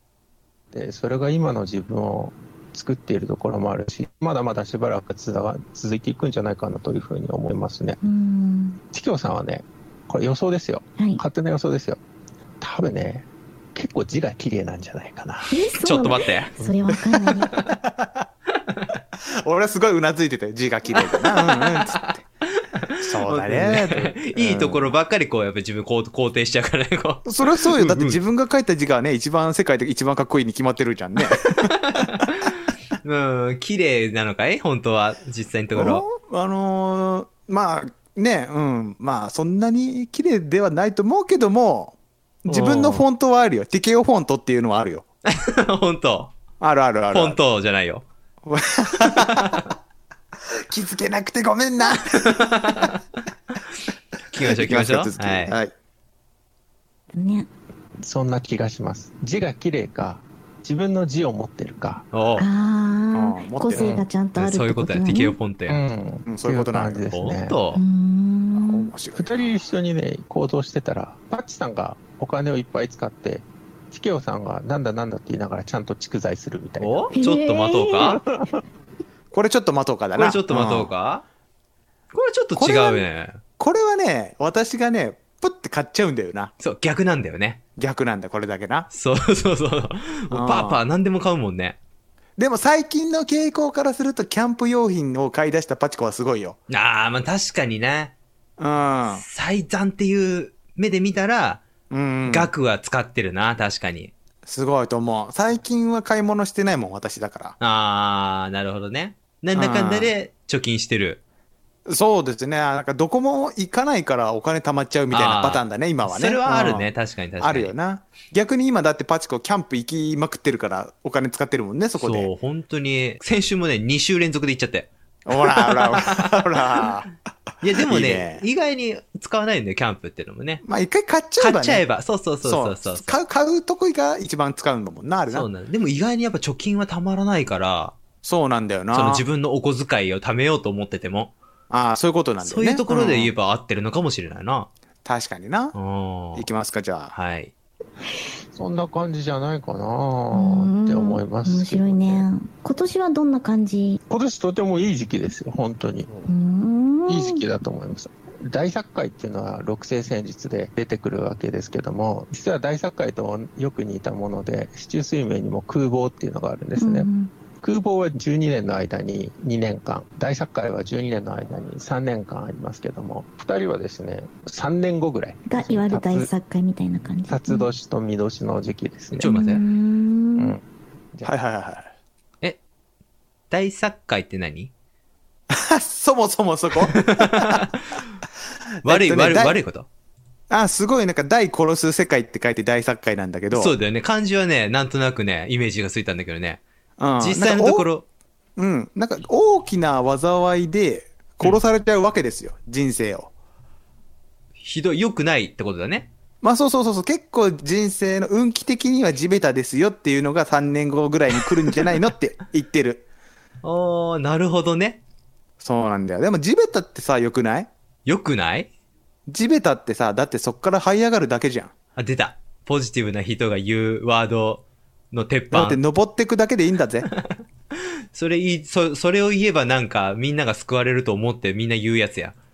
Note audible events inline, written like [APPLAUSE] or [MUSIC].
で、それが今の自分を作っているところもあるし、まだまだしばらくつなが続いていくんじゃないかなというふうに思いますね。うんチキオさんはね、これ予想ですよ。はい、勝手な予想ですよ。多分ね、結構字が綺麗なんじゃないかな。ちょっとっ待って。てそれわかんないね。う。俺はすごいうなずいてたよ。字が綺麗だな。うんうん、つ [LAUGHS] って。そうだね。いいところばっかりこう、やっぱり自分こう肯定しちゃうからね、こそれはそうよ。だって自分が書いた字がね、一番世界で一番かっこいいに決まってるじゃんね。う。うん、綺麗なのかい本当は、実際のところ。あのーまあね、うん。まあそんなに綺麗ではないと思うけども、自分のフォントはあるよ。ティケオフォントっていうのはあるよ。 [LAUGHS] 本当。あるあるあるあ本る。当じゃないよ。気づけなくてごめんな。聞きま [LAUGHS] しょう、聞きましょう。続きはい。はい。ね。そんな気がします。字が綺麗か、自分の字を持ってるか、おうあうん持ってあ、る個性がちゃんとあるってそういうここととだや、ね。 TKO ポンって。んうんそういうことなんだそういう感じですほんね。とうーん面白い2人一緒にね行動してたらパッチさんがお金をいっぱい使ってチケオさんがなんだなんだって言いながらちゃんと蓄財するみたいなおちょっと待とうかこれちょっと待とうかだこなれちょっと待とうんかこれちょっと違うね。これはね私がねプッて買っちゃうんだよなそう、逆なんだよね。逆なんだこれだけなそう [LAUGHS] そうそう。もうパーパー何でも買うもんね。でも最近の傾向からするとキャンプ用品を買い出したパチコはすごいよああ、まあ確かにね。うん最短っていう目で見たら、うん額は使ってるな、確かに。すごいと思う最近は買い物してないもん私だかああ、なるほどね。なんだかんだで貯金してる。らそうですねなんかどこも行かないからお金貯まっちゃうみたいなパターンだね今はねそれはあるうんね、確かに確かに。あるよな逆に今だってパチコキャンプ行きまくってるからお金使ってるもんねそこそう、で本当に、先週もね、2週連続で行っちゃって。ほらほらほらほらいや、でもね、 [LAUGHS] いいね意外に使わないんだよ、キャンプってのもね。まあ一回買っちゃえ買ばっねちゃえば。そうそうそうそうそうそう。買う買うとこが一番使うんだもんなあれなそそううなんでも意外にやっぱ貯金はたまらないから、なんだよなその自分のお小遣いを貯めようと思ってても、ああそういうことなんだよねそういうところで言えんば合ってるのかもしれないな。確かになうん。行きますかじゃあはい。そんな感じじゃないかなうーんって思います面けど白いね。今年はどんな感じ今年とてもいい時期ですよ本当にうーん。いい時期だと思います大作界っていうのは六星戦術で出てくるわけですけども実は大作界とよく似たもので市中水面にも空房っていうのがあるんですね、うん空房は12年の間に2年間、大作会は12年の間に3年間ありますけども、2人はですね、3年後ぐらい。がいわゆる大作家みたいな感じ。辰年と巳年の時期ですねち。ょっと待ってうーうんんはいはいはいはい大作界って何あ [LAUGHS] そもそもそこ悪い、えっとね悪い、大悪いことあすごいなんか「大殺す世界」って書いて大作界なんだけどそうだよね。漢字はね、なんとなくね、イメージがついたんだけどね。うん実際のところ、うん、なんか大きな災いで殺されちゃうわけですよ、人生を。ひどい、良くないってことだね。まあそうそうそうそう、結構人生の運気的には地べたですよっていうのが3年後ぐらいに来るんじゃないの [LAUGHS] って言ってる。ああ、なるほどね。そうなんだよ。でも地べたってさ、良くない良くない地べたってさ、だってそっから這い上がるだけじゃん。あ、出た。ポジティブな人が言うワードの鉄だって板。登ってくだけでいいん [LAUGHS] だぜ。それいい、そ、それを言えばなんかみんなが救われると思ってみんな言うやつや。